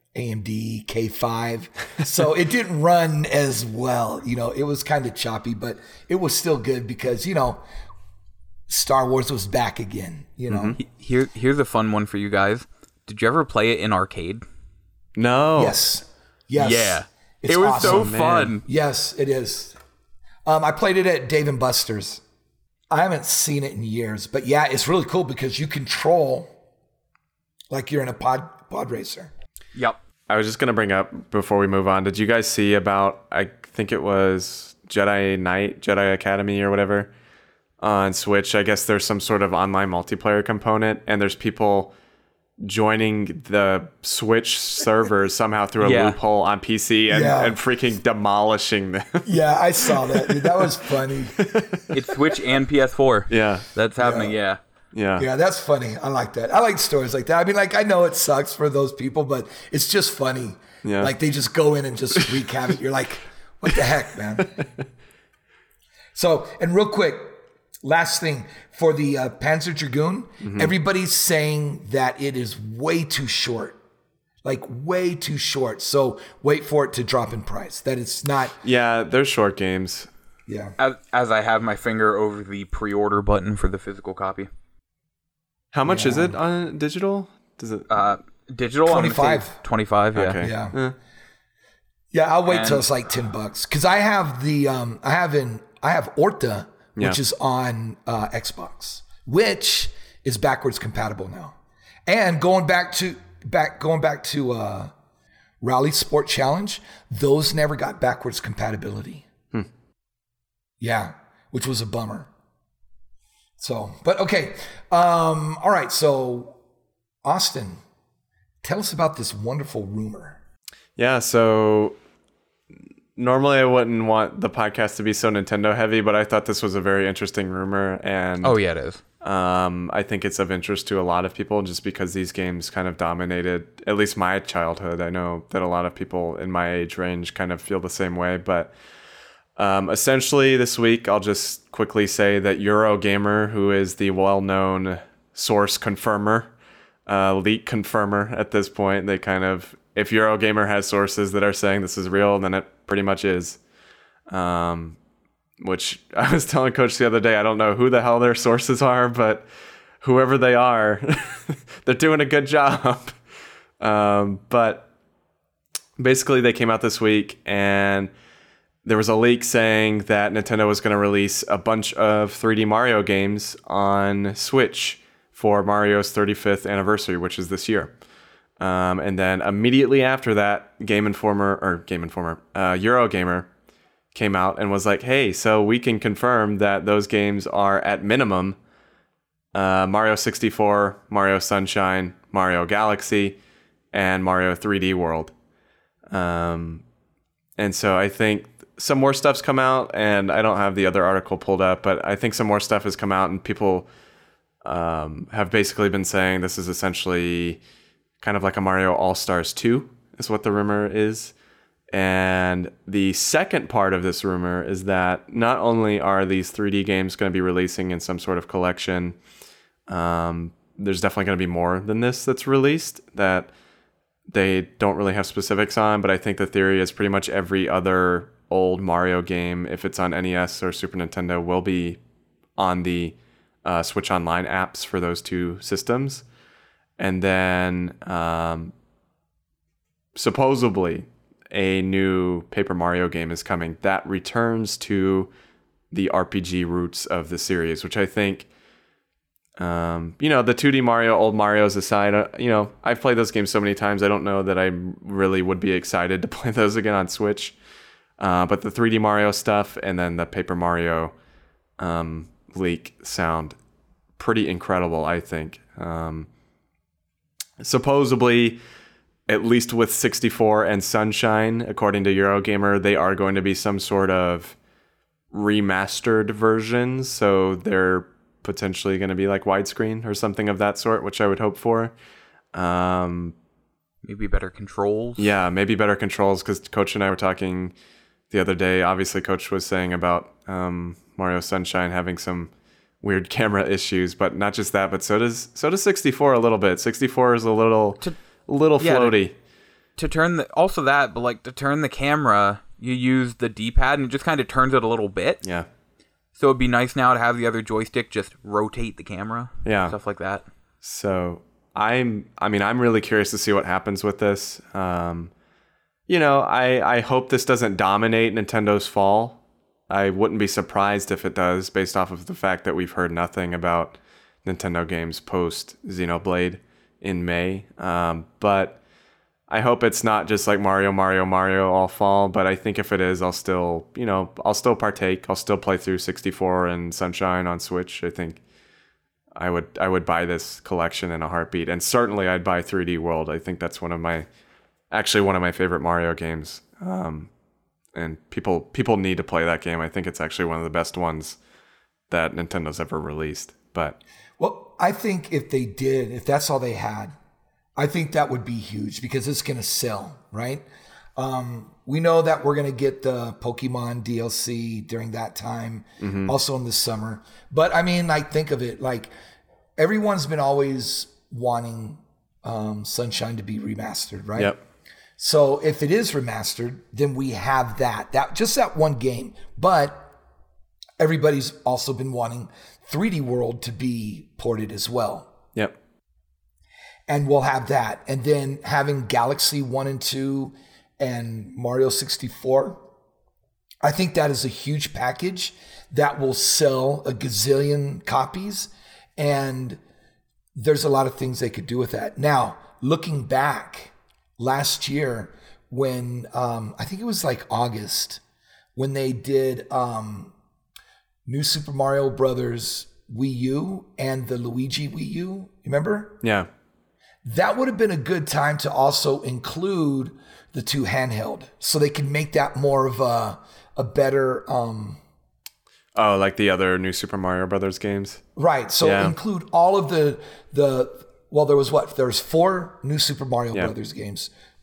AMD K5. So it didn't run as well. You know, it was kind of choppy, but it was still good because, you know, Star Wars was back again, you know. Mm-hmm. He- Here, here's a fun one for you guys. Did you ever play it in arcade? No. Yes. Yes. Yeah, It's it was awesome. so man. fun. Yes, it is. Um, I played it at Dave and Buster's. I haven't seen it in years, but yeah, it's really cool because you control like you're in a pod pod racer. Yep. I was just gonna bring up before we move on. Did you guys see about? I think it was Jedi Knight, Jedi Academy, or whatever on Switch. I guess there's some sort of online multiplayer component, and there's people joining the Switch servers somehow through a Yeah. loophole on PC and, Yeah. and freaking demolishing them. Yeah, I saw that. Dude. That was funny. It's Switch and PS4. yeah, That's happening. Yeah. yeah, Yeah, that's funny. I like that. I like stories like that. I mean, like I know it sucks for those people, but it's just funny. Yeah. Like they just go in and just wreak havoc. You're like, what the heck, man? so, and real quick, last thing for the uh, Panzer Dragoon, everybody's saying that it is way too short. Like way too short. So wait for it to drop in price. That it's not. yeah. They're short games. Yeah. As, as I have my finger over the pre-order button for the physical copy. How much is it on digital? Does it? Uh, digital. I'm gonna say 25. Twenty-five. Yeah. okay. Yeah. Yeah, I'll wait till it's like ten bucks because I have the um I have in I have Orta which is on uh, Xbox, which is backwards compatible now, and going back to back going back to uh, RalliSport Challenge, those never got backwards compatibility. Yeah, which was a bummer. So, but okay, um, all right. So, Austin, tell us about this wonderful rumor. Yeah, so normally I wouldn't want the podcast to be so Nintendo heavy, but I thought this was a very interesting rumor and Oh yeah, it is. um, I think it's of interest to a lot of people just because these games kind of dominated at least my childhood. I know that a lot of people in my age range kind of feel the same way, but um, essentially this week I'll just quickly say that Eurogamer, who is the well-known source confirmer, uh, leak confirmer at this point, they kind of if Eurogamer has sources that are saying this is real, then it pretty much is. Um, which I was telling Coach the other day, I don't know who the hell their sources are, but whoever they are, they're doing a good job. Um, but basically, they came out this week and there was a leak saying that Nintendo was going to release a bunch of 3D Mario games on Switch for Mario's 35th anniversary, which is this year. Um, and then immediately after that, Game Informer or Game Informer, uh, Eurogamer came out and was like, "Hey, so we can confirm that those games are at minimum uh, Mario 64, Mario Sunshine, Mario Galaxy, and Mario 3D World." Um, and so I think some more stuff's come out, and I don't have the other article pulled up, but I think some more stuff has come out, and people um, have basically been saying this is essentially kind of like a Mario All Stars 2, is what the rumor is. And the second part of this rumor is that not only are these 3D games going to be releasing in some sort of collection, um, there's definitely going to be more than this that's released that they don't really have specifics on. But I think the theory is pretty much every other old Mario game, if it's on NES or Super Nintendo, will be on the uh, Switch Online apps for those two systems. And then um, supposedly a new Paper Mario game is coming that returns to the RPG roots of the series, which I think, um, you know, the 2D Mario, old Mario's aside, uh, you know, I've played those games so many times. I don't know that I really would be excited to play those again on Switch. Uh, but the 3D Mario stuff and then the Paper Mario um, leak sound pretty incredible, I think. Um, supposedly, at least with 64 and Sunshine, according to Eurogamer, they are going to be some sort of remastered versions. So they're potentially going to be like widescreen or something of that sort, which I would hope for. Um, Maybe better controls. yeah, maybe better controls because Coach and I were talking the other day. Obviously, Coach was saying about um, Mario Sunshine having some weird camera issues, but not just that, but so does so does 64 a little bit. 64 is a little a little yeah, to- floaty. To turn the also that, but like to turn the camera, you use the D-pad and it just kind of turns it a little bit. yeah, So it'd be nice now to have the other joystick just rotate the camera. Yeah. Stuff like that. So I'm I mean I'm really curious to see what happens with this. Um, you know, I I hope this doesn't dominate Nintendo's fall. I wouldn't be surprised if it does, based off of the fact that we've heard nothing about Nintendo games post Xenoblade in May. Um, but I hope it's not just like Mario, Mario, Mario all fall. But I think if it is, I'll still, you know, I'll still partake. I'll still play through 64 and Sunshine on Switch. I think I would I would buy this collection in a heartbeat, and certainly I'd buy 3D World. I think that's one of my actually one of my favorite Mario games. Um, and people people need to play that game. I think it's actually one of the best ones that Nintendo's ever released. But Well, I think if they did, if that's all they had, I think that would be huge because it's going to sell, right? Um, we know that we're going to get the Pokemon DLC during that time, also in the summer. But I mean, like, think of it like everyone's been always wanting um, Sunshine to be remastered, right? yep, So if it is remastered, then we have that. That just that one game. But everybody's also been wanting 3D World to be ported as well. yep, And we'll have that. And then having Galaxy 1 and 2 and Mario 64. I think that is a huge package that will sell a gazillion copies. And there's a lot of things they could do with that. Now, looking back last year, when um, I think it was like August, when they did um, New Super Mario Brothers Wii U and the Luigi Wii U, remember? yeah, That would have been a good time to also include the two handheld, so they can make that more of a a better um, Oh, like the other new Super Mario Brothers games. Right. So Yeah. include all of the the well, there was what? There was four new Super Mario Yeah. Brothers games.